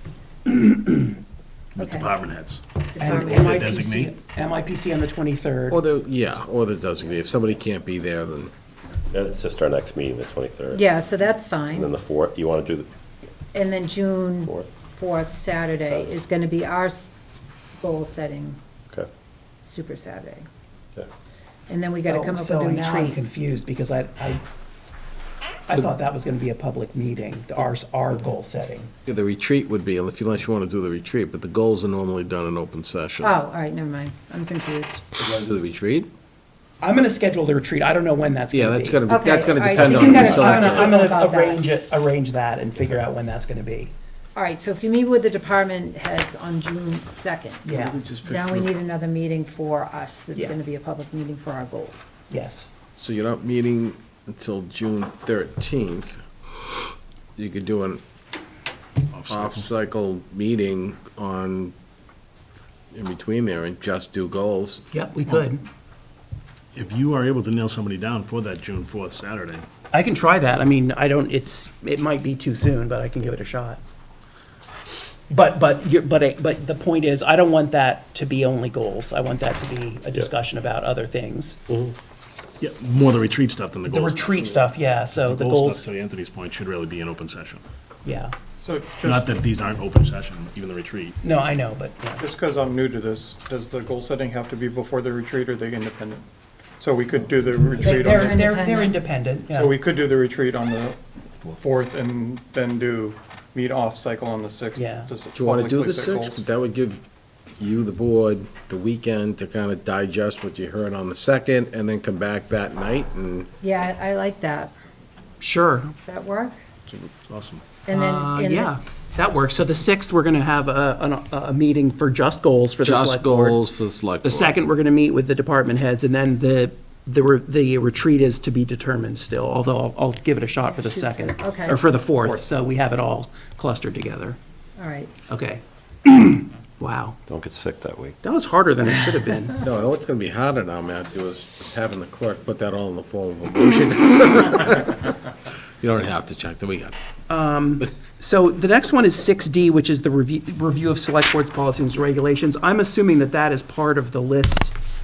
with Okay. department heads. And Department. MIPC, MIPC on the Or 23rd. the, yeah, or the designee. If somebody can't be there, then Then it's just our next meeting, the 23rd. Yeah, so that's And then fine. the 4th, you want to do And then June the 4th? 4th, Saturday, is going to be our s- goal-setting Okay. Super Saturday. Okay. And then we got to come Oh, up with so a now I'm retreat. confused because I, I, I thought that was going to be a public meeting, the- ours, our goal setting. yeah, the retreat would be, if you, unless you want to do the retreat, but the goals are normally done in open session. Oh, all right, never mind, I'm confused. You wanna Do the retreat? I'm going to schedule the retreat. I don't know when that's going to Yeah, be. that's gonna be, Okay, that's gonna all right, depend so on you the gotta talk select. to- board. I'm going About to that. arrange it, arrange that and figure out when that's going to be. All right, so if you meet with the department heads on June 2nd. Yeah, Now we need another meeting for us, it's Yeah. going to be a public meeting for our goals. yes. So you're not meeting until June thirteenth. You could do an off-cycle meeting on, in between there and just do goals. Yep, we could. If you are able to nail somebody down for that June fourth Saturday, I can try that. I mean, I don't, it's, it might be too soon, but I can give it a shot. But, but, you're- but, I- but the point is, I don't want that to be only goals. I want that to be a discussion about other things. yeah, more the retreat stuff than the The goals. retreat stuff, yeah, so the goals, stuff, to Anthony's point, should really be an open session. yeah. So Not just, that these aren't open session, even the retreat. No, I know, but, yeah. just because I'm new to this, does the goal setting have to be before the retreat or are they independent? So we could do the They- retreat they're, on, they're, they're independent, so yeah, we could do the retreat on the fourth and then do meet off cycle on the sixth. Yeah. Do you want to do the sixth? That would give you, the board, the weekend to kind of digest what you heard on the second, and then come back that night and Yeah, I I like that. sure, Does that work? Awesome. And then, uh, and yeah, that works. So the sixth, we're gonna have a, an- a, a meeting for just goals for the just select board. goals for the select The board. second, we're going to meet with the department heads, and then the, the, re- the retreat is to be determined still, although I'll, I'll give it a shot for the second. okay. Or for the fourth, so we have it all clustered together. all right, Okay. Wow, Don't get sick that week. that was harder than it should have been. No, I know what's going to be harder now, Matthew, is having the clerk put that all in the form of a motion. You don't have to check the weekend. So the next one is 6D, which is the review, review of select board's policies and regulations. I'm assuming that that is part of the list